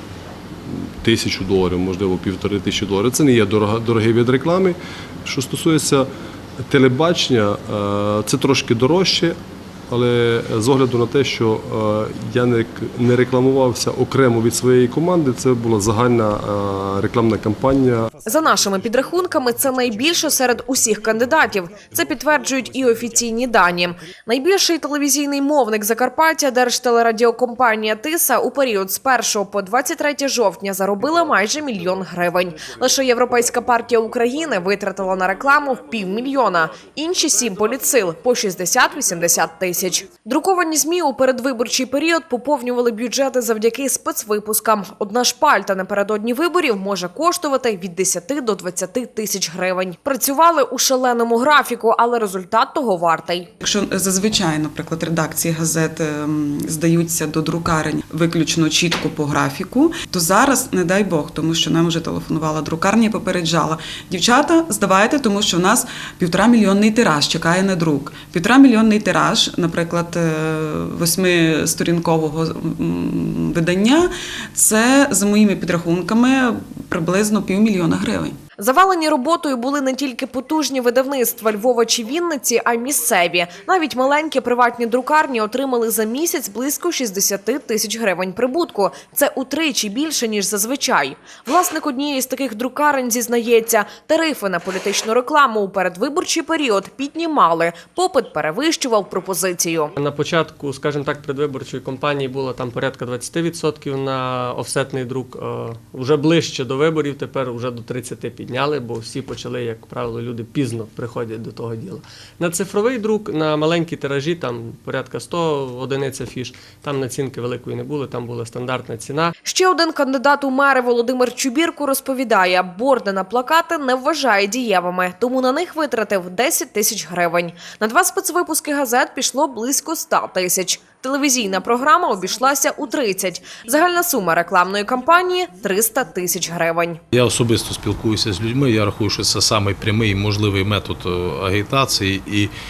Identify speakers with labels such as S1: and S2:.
S1: тисячу доларів, можливо, півтори тисячі доларів. Це не є дорогий від реклами. Що стосується телебачення, е, це трошки дорожче. Але з огляду на те, що е, я не, рекламувався окремо від своєї команди, це була загальна е, рекламна кампанія
S2: За нашими підрахунками, це найбільше серед усіх кандидатів. Це підтверджують і офіційні дані. Найбільший телевізійний мовник Закарпаття Держтелерадіокомпанія Тиса у період з 1 по 23 жовтня заробила майже мільйон гривень. Лише Європейська партія України витратила на рекламу в півмільйона. Інші сім політсил по 60-80 тисяч. Друковані змі у передвиборчий період поповнювали бюджети завдяки спецвипускам. Одна шпальта напередодні виборів може коштувати від 10 до 20 тисяч гривень. Працювали у шаленому графіку, але результат того вартий.
S3: Якщо зазвичай, наприклад, редакції газет ем, здаються до друкарень виключно чітко по графіку, то зараз не дай Бог, тому що нам вже телефонувала друкарня і попереджала. Дівчата, здавайте, тому що в нас півтора мільйонний тираж чекає на друк. Півтора мільйонний тираж, наприклад, е, восьмисторінкового видання, це за моїми підрахунками приблизно півмільйона гривень.
S2: Завалені роботою були не тільки потужні видавництва Львова чи Вінниці, а й місцеві. Навіть маленькі приватні друкарні отримали за місяць близько 60 тисяч гривень прибутку. Це утричі більше ніж зазвичай. Власник однієї з таких друкарень зізнається, тарифи на політичну рекламу у передвиборчий період піднімали. Попит перевищував пропозицію.
S4: На початку, скажімо так, предвиборчої кампанії було там порядка 20% на офсетний друк. Е, Вже ближче до виборів, тепер вже до 30% підняли, бо всі почали, як правило, люди пізно приходять до того діла. На цифровий друк, на маленькі тиражі, там порядка 100 одиниць афіш, там націнки великої не було, там була стандартна ціна.
S2: Ще один кандидат у мери Володимир Чубірко розповідає, борди на плакати не вважає дієвими, тому на них витратив 10 тисяч гривень. На два спецвипуски газет пішло близько 100 тисяч. Телевізійна програма обійшлася у 30. Загальна сума рекламної кампанії 300 тисяч гривень.
S5: Я особисто спілкуюся з людьми. Я рахую, що це самий прямий можливий метод е, агітації і